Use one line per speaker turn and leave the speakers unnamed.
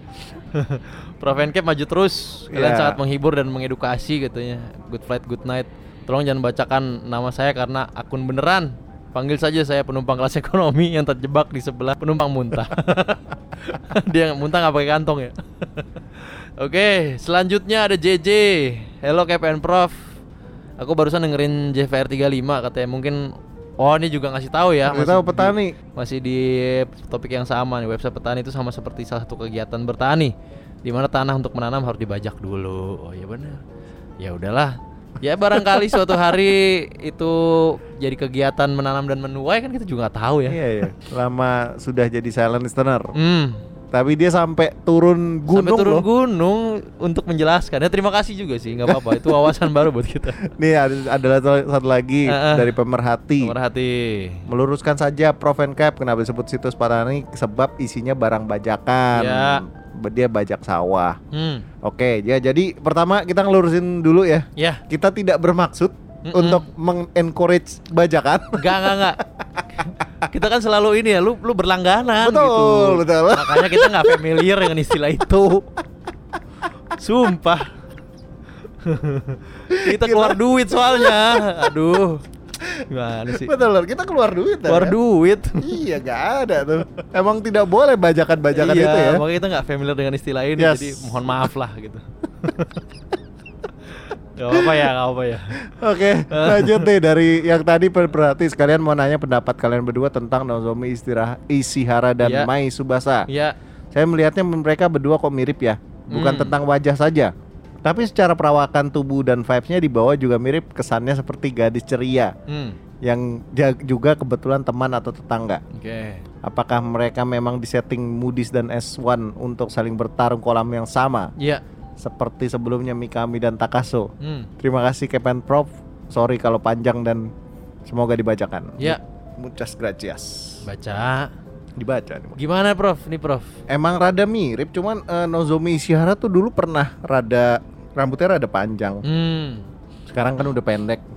Prof Encap maju terus. Kalian
Iya.
yeah. sangat menghibur dan mengedukasi katanya. Good flight, good night. Tolong jangan bacakan nama saya karena akun beneran. Panggil saja saya penumpang kelas ekonomi yang terjebak di sebelah penumpang muntah. Dia muntah nggak pakai kantong ya. Oke, selanjutnya ada JJ. Hello KPN Prof. Aku barusan dengerin JVR 35 katanya mungkin Oh ini juga ngasih tahu ya.
Ngasih tahu petani.
Di, masih di topik yang sama nih. Website petani itu sama seperti salah satu kegiatan bertani di mana tanah untuk menanam harus dibajak dulu. Oh iya benar. Ya udahlah, ya barangkali suatu hari itu jadi kegiatan menanam dan menuai kan kita juga nggak tahu ya.
Iya iya. Lama sudah jadi silent listener.
Hmm.
Tapi dia sampai turun gunung
Sampai turun
loh.
gunung untuk menjelaskan. Ya terima kasih juga sih, nggak apa-apa. itu wawasan baru buat kita.
Nih ada adalah satu lagi uh, uh, dari pemerhati.
Pemerhati.
Meluruskan saja Prof Cap kenapa disebut situs Parani sebab isinya barang bajakan.
Ya
dia bajak sawah.
Hmm.
Oke, ya jadi pertama kita ngelurusin dulu ya.
Ya.
Kita tidak bermaksud Mm-mm. untuk mengencourage bajakan.
Enggak, enggak, enggak. kita kan selalu ini ya, lu lu berlangganan
betul,
gitu.
Betul,
Makanya kita nggak familiar dengan istilah itu. Sumpah. kita keluar duit soalnya. Aduh. Gimana sih?
Betul Lur. kita keluar duit
Keluar
ya.
duit.
Iya gak ada tuh Emang tidak boleh bajakan-bajakan
iya,
itu ya
makanya kita nggak familiar dengan istilah ini,
Yes.
jadi mohon maaf lah gitu. gak apa-apa ya, gak apa-apa ya.
Oke, lanjut nih dari yang tadi berarti sekalian mau nanya pendapat kalian berdua tentang Nozomi Istirah Isihara dan
Iya.
Mai Subasa.
Ya,
Saya melihatnya mereka berdua kok mirip ya, bukan
Hmm.
tentang wajah saja, tapi secara perawakan tubuh dan vibes-nya di bawah juga mirip. Kesannya seperti gadis ceria
hmm,
yang ja- juga kebetulan teman atau tetangga.
oke.
Apakah mereka memang disetting Moody's dan S1 untuk saling bertarung kolam yang sama
Ya,
seperti sebelumnya Mikami dan Takaso?
hmm,
Terima kasih Kepen Prof. Sorry kalau panjang dan semoga dibacakan.
ya.
Muchas gracias.
Baca.
Dibaca nih.
Gimana Prof? Nih Prof.
Emang rada mirip, cuman eh, Nozomi Ishihara tuh dulu pernah rada rambutnya rada panjang.
Hmm.
Sekarang kan udah pendek.